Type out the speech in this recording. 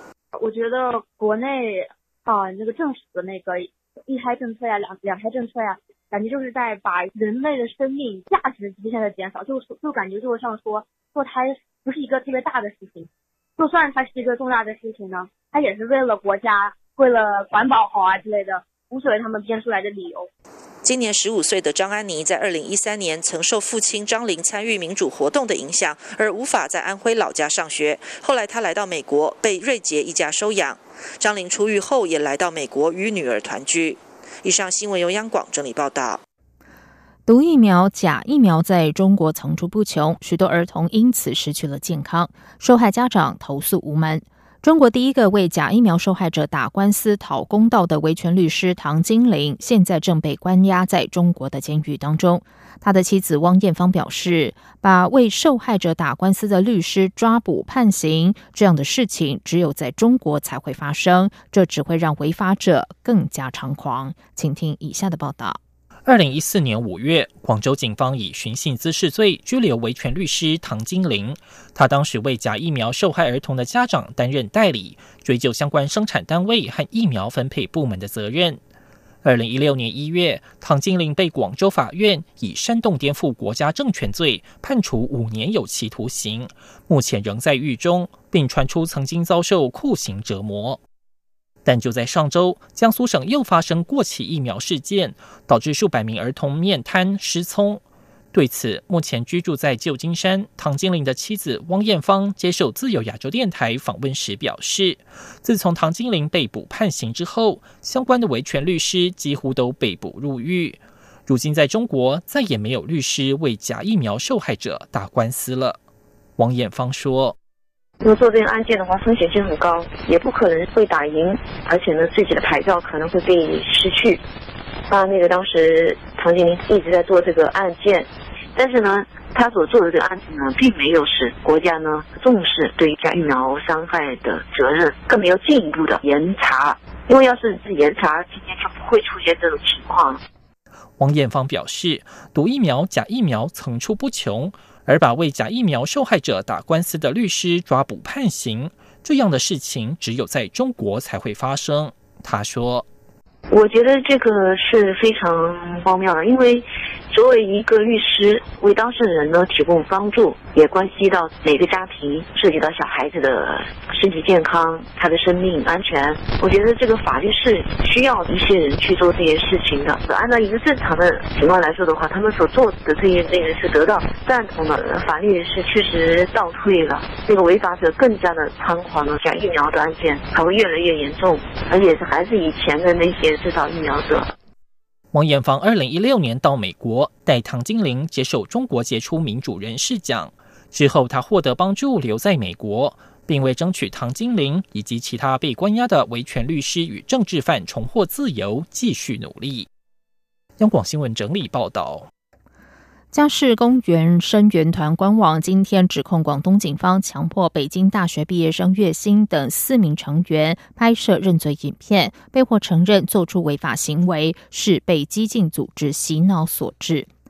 我觉得国内啊，那个政府的那个一胎政策呀，两两胎政策呀。”感觉就是在把人类的生命价值极限的减少，就就感觉就是像说堕胎不是一个特别大的事情，就算它是一个重大的事情呢，它也是为了国家，为了环保好啊之类的，无所谓他们编出来的理由。今年十五岁的张安妮在二零一三年曾受父亲张玲参与民主活动的影响，而无法在安徽老家上学。后来她来到美国，被瑞杰一家收养。张玲出狱后也来到美国与女儿团聚。以上新闻由央广整理报道。毒疫苗、假疫苗在中国层出不穷，许多儿童因此失去了健康，受害家长投诉无门。中国第一个为假疫苗受害者打官司讨公道的维权律师唐金玲，现在正被关押在中国的监狱当中。他的妻子汪艳芳表示：“把为受害者打官司的律师抓捕判刑，这样的事情只有在中国才会发生，这只会让违法者更加猖狂。”请听以下的报道。二零一四年五月，广州警方以寻衅滋事罪拘留维权律师唐金玲。他当时为假疫苗受害儿童的家长担任代理，追究相关生产单位和疫苗分配部门的责任。二零一六年一月，唐金玲被广州法院以煽动颠覆国家政权罪判处五年有期徒刑，目前仍在狱中，并传出曾经遭受酷刑折磨。但就在上周，江苏省又发生过期疫苗事件，导致数百名儿童面瘫失聪。对此，目前居住在旧金山唐金玲的妻子汪艳芳接受自由亚洲电台访问时表示，自从唐金玲被捕判刑之后，相关的维权律师几乎都被捕入狱。如今在中国，再也没有律师为假疫苗受害者打官司了。汪艳芳说：“如果做这个案件的话，风险性很高，也不可能会打赢，而且呢，自己的牌照可能会被失去。啊，那个当时唐建林一直在做这个案件。”但是呢，他所做的这个案子呢，并没有使国家呢重视对假疫苗伤害的责任，更没有进一步的严查。因为要是严查，今天就不会出现这种情况了。王艳芳表示，毒疫苗、假疫苗层出不穷，而把为假疫苗受害者打官司的律师抓捕判刑，这样的事情只有在中国才会发生。他说：“我觉得这个是非常荒谬的，因为。”作为一个律师，为当事人呢提供帮助，也关系到每个家庭，涉及到小孩子的身体健康、他的生命安全。我觉得这个法律是需要一些人去做这些事情的。按照一个正常的情况来说的话，他们所做的这些这个是得到赞同的。法律是确实倒退了，这个违法者更加的猖狂了。像疫苗的案件还会越来越严重，而且是还是以前的那些制造疫苗者。王艳芳二零一六年到美国，带唐金玲接受中国杰出民主人士奖。之后，他获得帮助，留在美国，并为争取唐金玲以及其他被关押的维权律师与政治犯重获自由，继续努力。央广新闻整理报道。嘉士公园声援团官网今天指控广东警方强迫北京大学毕业生月薪等四名成员拍摄认罪影片，被迫承认做出违法行为是被激进组织洗脑所致。